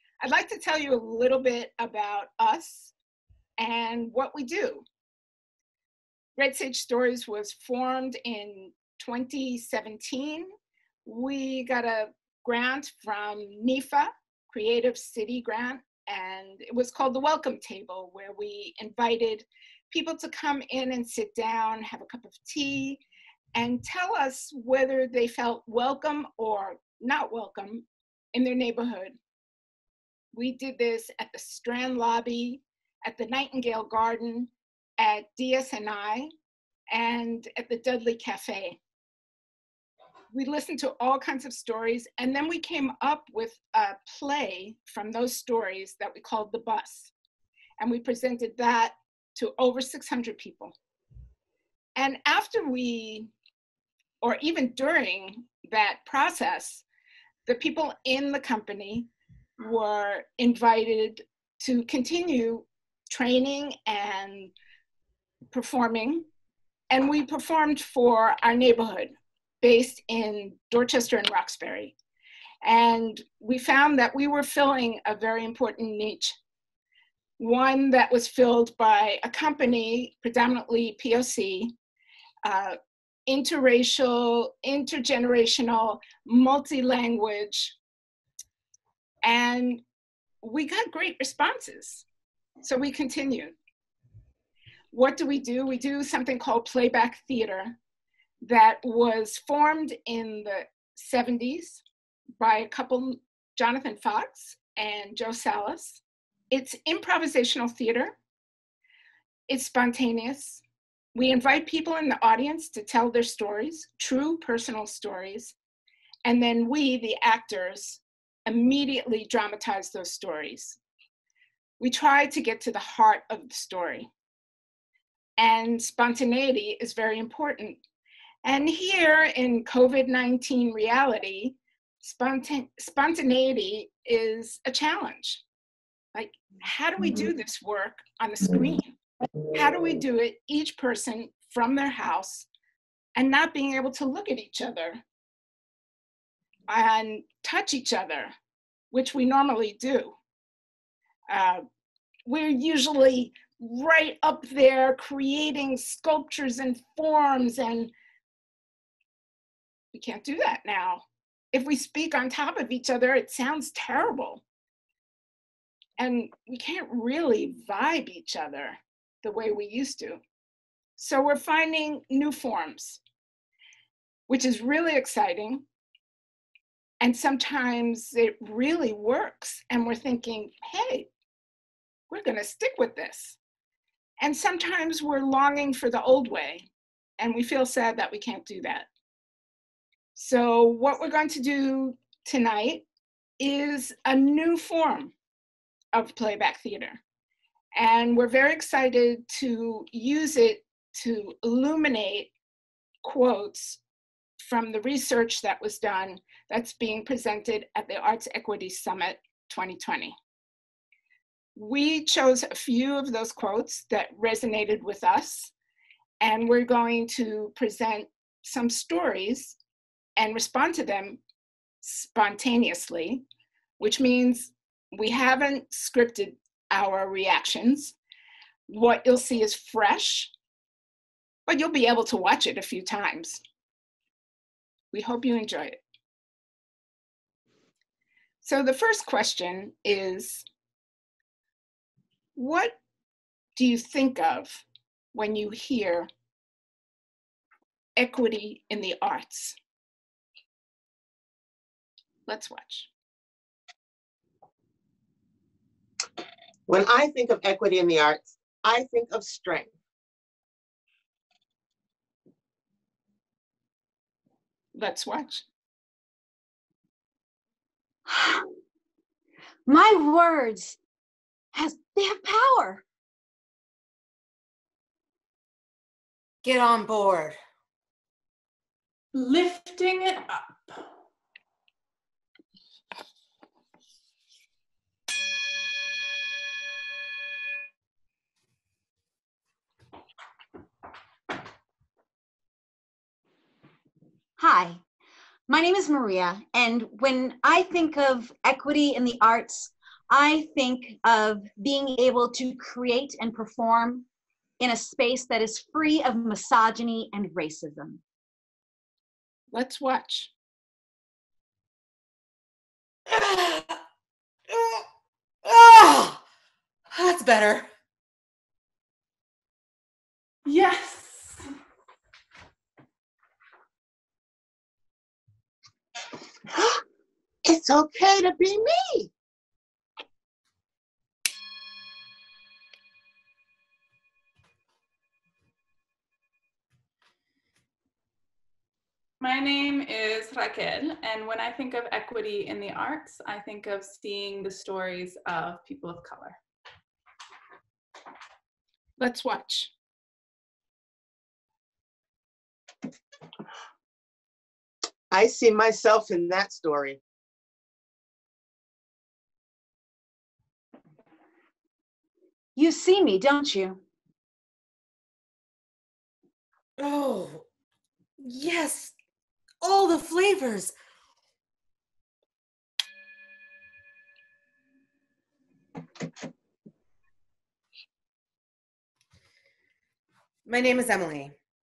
I'd like to tell you a little bit about us and what we do. Red Sage Stories was formed in 2017. We got a grant from NEFA, Creative City Grant, and it was called the Welcome Table, where we invited people to come in and sit down, have a cup of tea, and tell us whether they felt welcome or not welcome in their neighborhood. We did this at the Strand Lobby, at the Nightingale Garden, at DSNI, and at the Dudley Cafe. We listened to all kinds of stories, and then we came up with a play from those stories that we called The Bus. And we presented that to over 600 people. And after we or even during that process, the people in the company were invited to continue training and performing. And we performed for our neighborhood based in Dorchester and Roxbury. And we found that we were filling a very important niche. One that was filled by a company, predominantly POC, uh, interracial, intergenerational, multi-language, and we got great responses. So we continued. What do we do? We do something called playback theater that was formed in the 70s by a couple, Jonathan Fox and Jo Salas. It's improvisational theater. It's spontaneous. We invite people in the audience to tell their stories, true personal stories, and then we, the actors, immediately dramatize those stories. We try to get to the heart of the story. And spontaneity is very important. And here in COVID 19 reality, spontaneity is a challenge. Like, how do we do mm-hmm. this work on the screen? How do we do it, each person from their house, and not being able to look at each other and touch each other, which we normally do? Uh, we're usually right up there creating sculptures and forms, and we can't do that now. If we speak on top of each other, it sounds terrible. And we can't really vibe each other the way we used to. So we're finding new forms, which is really exciting. And sometimes it really works, and we're thinking, hey, we're going to stick with this. And sometimes we're longing for the old way, and we feel sad that we can't do that. So, what we're going to do tonight is a new form of playback theater. And we're very excited to use it to illuminate quotes from the research that was done that's being presented at the Arts Equity Summit 2020. We chose a few of those quotes that resonated with us, and we're going to present some stories and respond to them spontaneously, which means we haven't scripted our reactions. What you'll see is fresh, but you'll be able to watch it a few times. We hope you enjoy it. So the first question is, what do you think of when you hear equity in the arts? Let's watch. When I think of equity in the arts, I think of strength. Let's watch. My words has they have power. Get on board. Lifting it up. Hi, My name is Maria, and when I think of equity in the arts, I think of being able to create and perform in a space that is free of misogyny and racism. Let's watch. Ah, that's better. Yes. It's okay to be me. My name is Raquel, and when I think of equity in the arts, I think of seeing the stories of people of color. Let's watch. I see myself in that story. You see me, don't you? Oh, yes. All the flavors. My name is Emily.